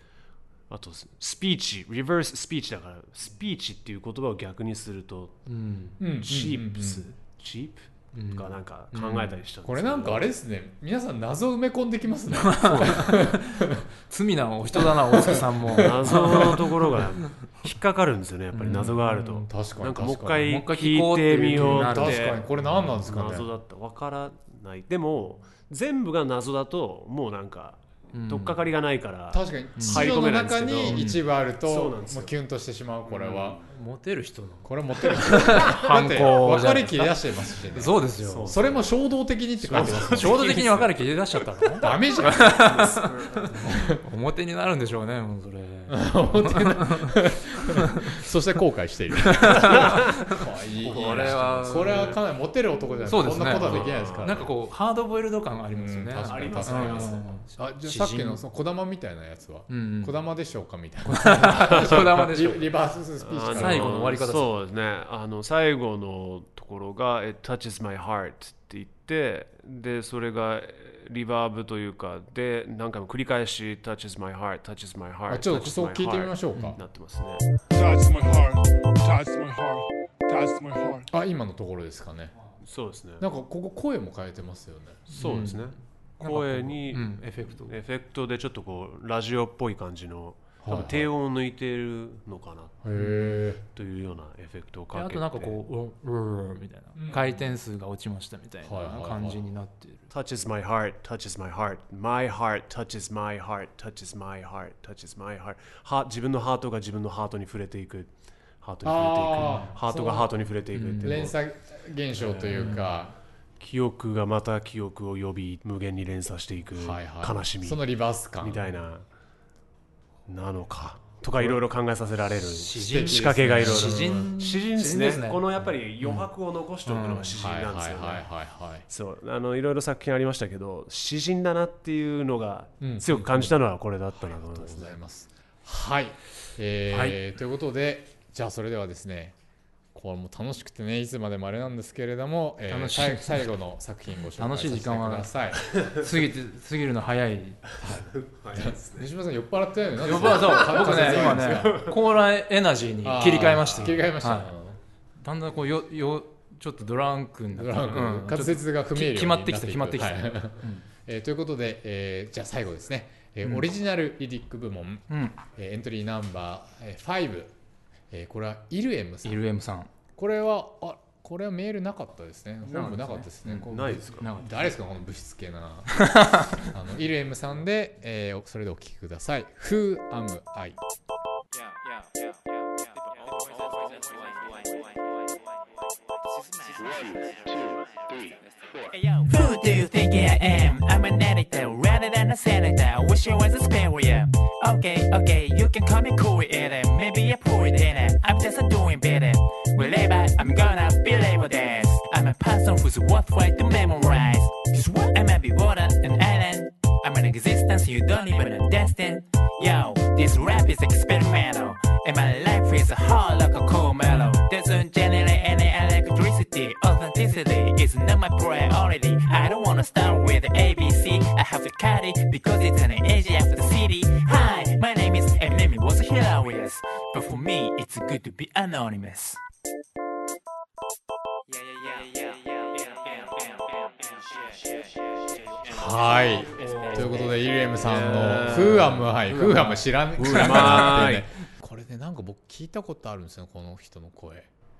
あとススピーチリバーススピーチだからスピーチっていう言葉を逆にするとうんチープスチープとかなんか考えたりしたんですけどこれなんかあれですね皆さん謎埋め込んでき ますね罪なお人だな大塚さん もも謎のところが引っかかるんですよねやっぱり謎があると、確かなんにかもう一確かに回もう一回聞いてみようっ聞てこうっていう気に確なるかにこれ何なんですかね謎だったわからないでも全部が謎だともうなんか取っかかりがないから、確かに地入り上込のめないんで中すけどに一部あるそうとなんですよもうキュンとしてしまうこれは、モテる人なこれ持 ってるだって抗分じゃかなりい切り出してますしねのそうですよそうそれも衝動的にって書いてます衝動的に分かる気出しちゃったのダメじゃん 表になるんでしょうねもうそれ思ってないそして後悔しているいいいいこれはこれはかなりモテる男じゃないそとうですねこんなことはできないですからなんかこうハードボイルド感がありますよねうん確かにありますねうんありますあじゃあさっきのその小玉みたいなやつはうんうん小玉でしょうかみたいな小玉でしょリリバーススピーチから最後の終わり方ですそうですねあの最後のところが「It touches my heart」って言ってでそれがリバーブというかで何回も繰り返し「touches my heart touches my heart」あちょっとそう聞いてみましょょうかなってますね Touch my heart. Touch my heart. Touch my heart. あ今のところですかねそうですねなんかここ声も変えてますよねそうですね声にうんエフェクトエフェクトでちょっとこうラジオっぽい感じの多はい分低音を抜いてるのかなへというようなエフェクトをかけてであとなんかこう「うるるるみたいな回転数が落ちましたみたいはいはいはない感じになってる touches my heart, touches my heart, my heart, touches my heart, touches my heart, touches my heart. は自分のハートが自分のハートに触れていく。ハートに触れていあーく。ハートがハートに触れていくってえいう連の。鎖現象というか記憶がまた記憶を呼び、無限に連鎖していくはいはい悲しみそのリバース感みたいな。なのか。とかいろいろ考えさせられる。詩人仕掛けがいろいろ詩人詩人で詩す人ねですねこのやっぱり余白を残しておくのが詩人はいはないんではすいよね。はいはいそうあのいろいろ作品ありましたけど詩人だなっていうのが強く感じたのはこれだったなと思いありがまとうすごねざいます。はい、えーはいということでじゃあそれではですねこれも楽しくてねいつまでもあれなんですけれども、えー楽しいさい最後の作品ご紹介さ楽しいせて時く間はださい。過ぎて過ぎるの早い 西村さん酔っ払ってないのになやんでば そう 僕風ね強い今んですよねコーラエナジーにあー切り替えましたよ切り替えましたね、はいだんだんこうよよちょっとドランクになっドてラムうん滑舌が不明瞭にな決まってきた決まってきたはいえーということで、えーじゃあ最後ですね、えーオリジナルリリック部門、うんえーエントリーナンバー、えー、5、えーこれはイルエムさんイルエムさんこれはあこれはメールなかったですね本部なかったですね、こうないですかなんか誰ですかこの物質系 なあのイルエムさんで、えーそれでお聞きください Who am I? Who do you think I am? I'm an editor rather than a senator. Wish I was a spaniel. Okay, okay, you can call me cool eater. Maybe a poor eater. I'm just doing better. Wherever I'm gonna be labeled this. I'm a person who's worthwhile to memorize. Cause what I might be water, an island. I'm an existence you don't even understand. Yo, this rap is experimental. And my life is a hard like a cool metal. Doesn't generate any electricity. Authenticity is not my priority. I don't wanna start with ABC. I have to cut it because it's an edge after the city. Hi, my name is Eminem. It was hilarious. But for me, it's good to be anonymous. Yeah, yeah, yeah, yeah, yeah. はいということでイルエムさんの Who am I? Who am I? 知らん知らんかなっていうねこれねなんか僕聞いたことあるんですよこの人の声